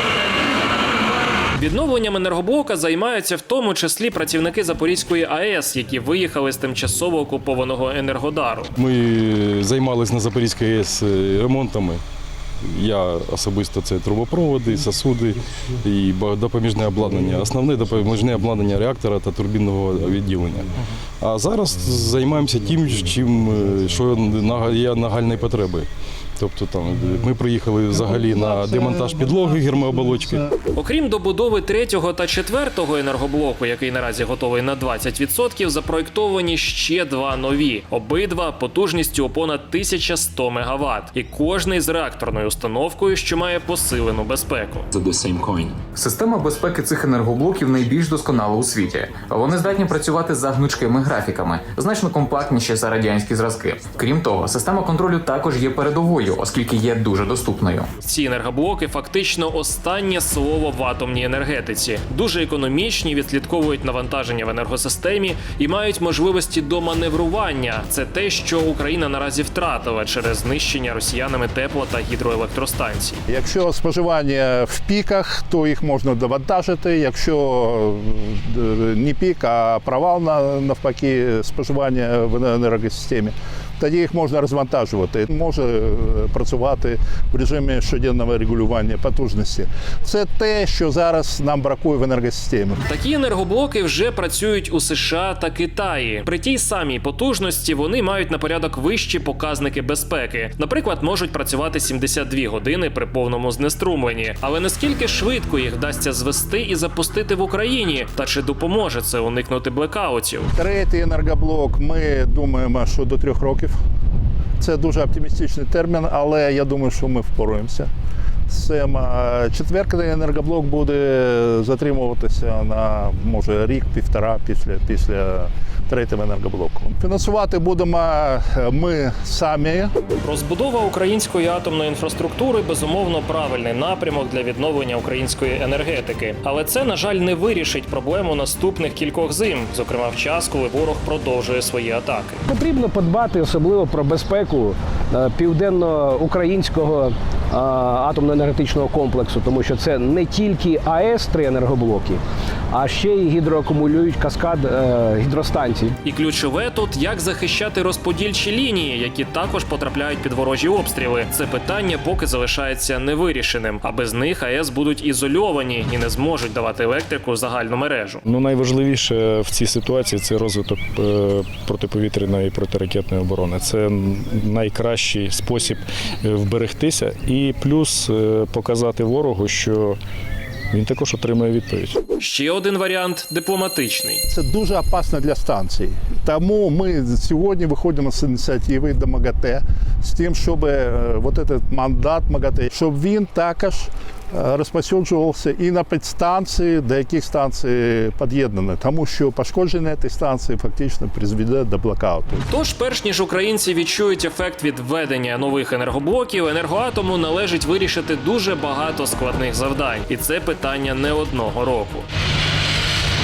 Відновленням енергоблока займаються в тому числі працівники Запорізької АЕС, які виїхали з тимчасово окупованого енергодару. Ми займалися на Запорізькій АЕС е, ремонтами. Я особисто це трубопроводи, сосуди і допоміжне обладнання. Основне допоміжне обладнання реактора та турбінного відділення. А зараз займаємося тим, чим е, що є нагальної потреби. Тобто там ми приїхали взагалі на демонтаж підлоги гермооболочки. Окрім добудови третього та четвертого енергоблоку, який наразі готовий на 20%, запроєктовані ще два нові. Обидва потужністю понад 1100 МВт. І кожний з реакторною установкою, що має посилену безпеку. Система безпеки цих енергоблоків найбільш досконала у світі. Вони здатні працювати за гнучкими графіками, значно компактніші за радянські зразки. Крім того, система контролю також є передовою, оскільки є дуже доступною. Ці енергоблоки фактично останнє слово в атомній енергетиці. Дуже економічні, відслідковують навантаження в енергосистемі і мають можливості до маневрування. Це те, що Україна наразі втратила через знищення росіянами тепла та гідроелектростанцій. Якщо споживання в піках, то їх можна довантажити. Якщо е, не пік, а провал на- навпаки споживання в енергосистемі, тоді їх можна розвантажувати. Може е, працювати в режимі щоденного регулювання потужності. Це те, що зараз нам бракує в енергосистемі. Такі енергоблоки вже працюють у США та Китаї. При тій самій потужності вони мають на порядок вищі показники безпеки. Наприклад, можуть працювати 72 години при повному знеструмленні. Але наскільки швидко їх вдасться звести і запустити в Україні? Та чи допоможе це уникнути блекаутів? Третій енергоблок. Ми думаємо, що до трьох років. Це дуже оптимістичний термін, але я думаю, що ми впораємося. з цим. Четвертий енергоблок буде затримуватися на може рік-півтора після, після третього енергоблоку. Фінансувати будемо е, ми самі. Розбудова української атомної інфраструктури безумовно правильний напрямок для відновлення української енергетики. Але це, на жаль, не вирішить проблему наступних кількох зим, зокрема в час, коли ворог продовжує свої атаки. Потрібно подбати особливо про безпеку е, південно-українського е, атомно-енергетичного комплексу, тому що це не тільки АЕС три енергоблоки, а ще й гідроакумулюють каскад е, гідростанцій. І ключове тут як захищати розподільчі лінії, які також потрапляють під ворожі обстріли. Це питання поки залишається невирішеним, а без них АЕС будуть ізольовані і не зможуть давати електрику в загальну мережу. Ну, найважливіше в цій ситуації це розвиток е, протиповітряної і протиракетної оборони. Це найкращий спосіб е, вберегтися і плюс е, показати ворогу, що він також отримує відповідь. Ще один варіант дипломатичний. Це дуже опасно для станції. Тому ми сьогодні виходимо з ініціативи до МАГАТЕ з тим, щоб е, вот этот мандат МАГАТЕ, щоб він також розповсюджувався і на підстанції, до яких станції під'єднані, тому що пошкодження цієї станції фактично призведе до блокауту. Тож, перш ніж українці відчують ефект від введення нових енергоблоків, енергоатому належить вирішити дуже багато складних завдань, і це питання не одного року.